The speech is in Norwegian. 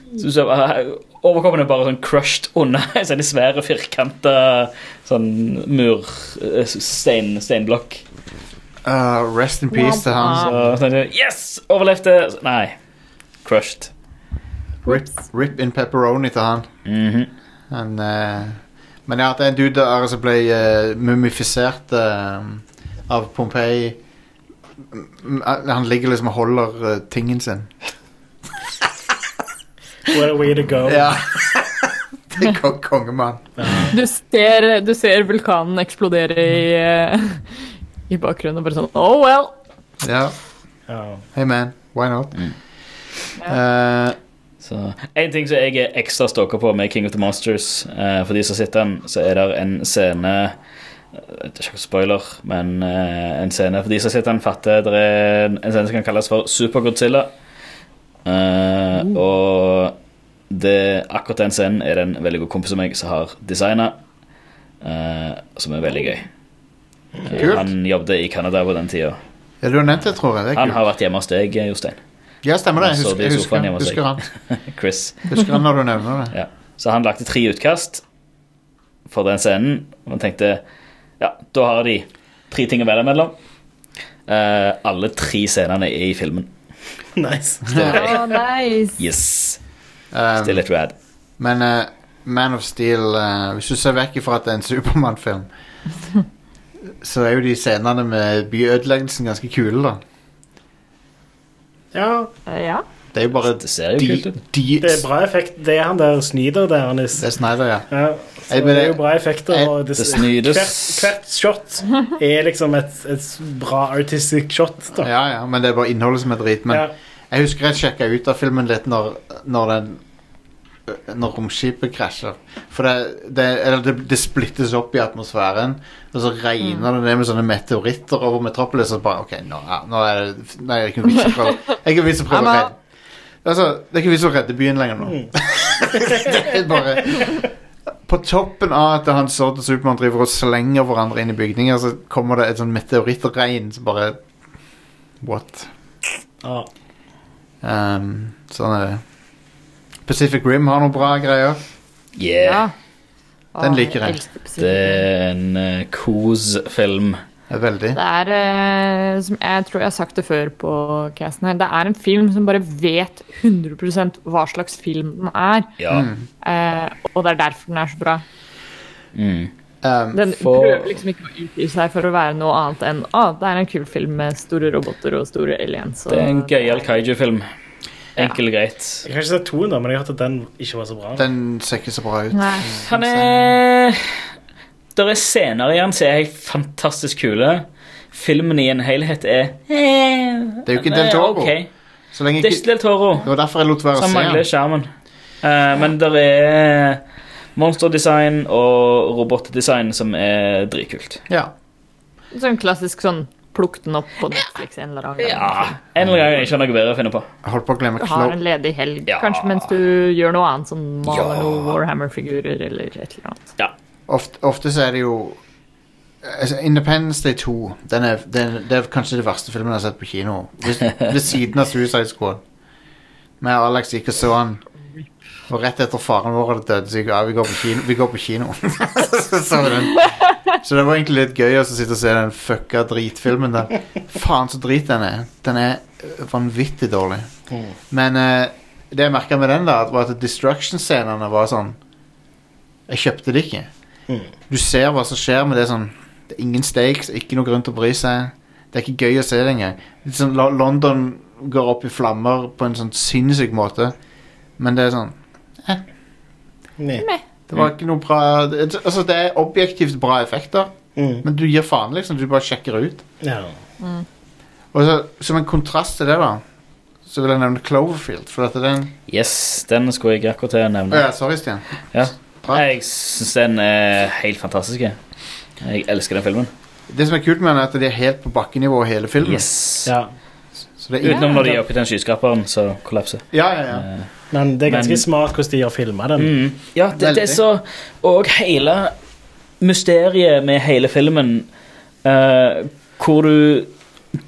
så, så, Overkroppen er bare sånn crushed under en sånn svære, firkanta sånn mur eh, stein, Steinblokk. Ah, rest in peace til han. Så, sånn, yes! Overlevde! Så, Nei. Crushed. Rip, rip in pepperoni til han. Mhm. han eh, men ja, det er en dude der som ble eh, mumifisert eh, av Pompeii. M- Han ligger liksom og holder eh, tingen sin. What a way to go. Ja. det er kong kongemann. Du ser, du ser vulkanen eksplodere i, eh, i bakgrunnen og bare sånn Oh well! Ja. Ja. Hey man, why not? Mm. Eh, Så, en ting som jeg er ekstra stalker på med King of the Monsters, eh, for de som sitter den, så er det en scene eh, Det er ikke noe spoiler, men eh, en scene For de som sitter den, fatter det er en, en scene som kan kalles for Super-Godzilla. Eh, Uh. Og det, akkurat den scenen er det en veldig god kompis av meg som har designa, som er veldig gøy. Eh, Kult. han jobbet i Canada på den tida. ja, du har nevnt det, tror jeg. Det er Han kult. har vært hjemme hos deg, Jostein. Ja, stemmer det. Jeg Han sov husker, i jeg husker, sofaen han, hjemme hos husker, deg. han. Chris. husker han når du nevner det. Ja. Så han lagde tre utkast for den scenen. Og han tenkte ja, da har de tre ting å velge mellom. Eh, alle tre scenene er i filmen. Nice. Det er- Oh, nice. Yes! Um, Det er litt rad. Men eh, Man of Steel eh, Hvis du ser vekk ifra at det er en Supermann-film, så er jo de scenene med byødeleggelsen ganske kule, da. Ja, Eh, Ja. Det er jo bare Det ser jo de, kult ut. de, det er bra effekt. Det er han der snyder der, Anis. Det er Snyder, ja. Ja, så Jeg det er bare- jo bra effekter. jeg- og det, Det snydes. hvert, hvert shot er liksom et, et bra artistic shot. Da. ja, ja. Men det er bare innholdet som er drit. Men Ja. jeg husker jeg sjekka ut av filmen litt når, når den når romskipet krasjer. For det, det, eller det, det splittes opp i atmosfæren, og så regner det ned med sånne meteoritter over Metropolis. Og bare OK, nå, er- nå er det Nei, jeg kan ikke prøve Jeg kan ikke vits å prøve å Emma. redde Altså, det er ikke vits å redde byen lenger nå. det er bare På toppen av at han Zord og Supermann driver og slenger hverandre inn i bygninger, så kommer det et sånn meteorittregn som bare What? Ja. Um, sånn er det. Pacific Rim har noen bra greier. Yeah. ja. Den Å, liker jeg. elsker Pacific Det Rim. er en eh, kos-film. Det er veldig. Det er, eh, som jeg tror jeg har sagt det før på casten her, det er en film som bare vet 100 hva slags film den er. Ja. Mm. eh, og det er derfor den er så bra. Mm. Um, Den For- prøver liksom ikke å utgi seg for å være noe annet enn å, det er en kul film med store roboter og store aliens. Og Det er en gøyal kaiju-film. Enkel og greit. Jeg har ikke sett toen, da, men jeg har hørt at den ikke var så bra. den ser ikke så bra ut. Nei. Han er Der er scener i han som er helt fantastisk kule. Filmen i en helhet er eh, Det er jo ikke Del Toro. Så lenge Det er ikke ikke, Del Toro. det var derfor jeg lot være å Så han se mangler den. skjermen. Eh, men det er monsterdesign og robotdesign som er dritkult. Ja. Sånn klassisk sånn plukk den opp på Netflix en eller annen gang. Ja, En eller annen gang jeg ikke har noe bedre å finne på. Jeg holdt på å glemme Du har Clo en ledig helg, Ja. kanskje mens du gjør noe annet, sånn maler noen Warhammer-figurer eller et eller annet. ofte, ofte så er det jo altså, Independence Day 2 den er, den, Det er kanskje det verste filmen jeg har sett på kino. Ved, ved siden av Suicide Squad. Med Alex gikk og så han. Og rett etter faren vår hadde dødd, så gikk vi, ja, vi går på kino. Vi går på kino. så, så, vi den. så det var egentlig litt gøy å sitte og se den fucka dritfilmen der. Faen så drit den er. Den er vanvittig dårlig. Mm. Men eh, det jeg merka med den, da, var at destruction-scenene var sånn Jeg kjøpte det ikke. Mm. Du ser hva som skjer, men det er sånn Det er ingen stakes, ikke noe grunn til å bry seg. Det er ikke gøy å se det engang. Litt sånn, Lo- London går opp i flammer på en sånn sinnssyk måte, men det er sånn Nei. Det Mm. var ikke noe bra det, Altså, det er objektivt bra effekter, Mm. men du gir faen, liksom. Du bare sjekker ut. Ja. Og så, som en kontrast til det, da, så vil jeg nevne Cloverfield. For at det er en Yes, den skulle jeg akkurat til å nevne. Å ja, sorry, Stian. Ja. Bra. Jeg syns den er helt fantastisk. jeg. Jeg elsker den filmen. Det som er kult med den, er at de er helt på bakkenivå hele filmen. Yes. ja. Så det er ingen, Utenom når de er oppi den skyskraperen, så kollapser. Eh, ja, ja, ja. Men det er ganske Men- smart hvordan de har filma den. Mm. Ja, det, det er Veldig. så Og hele mysteriet med hele filmen, eh, hvor du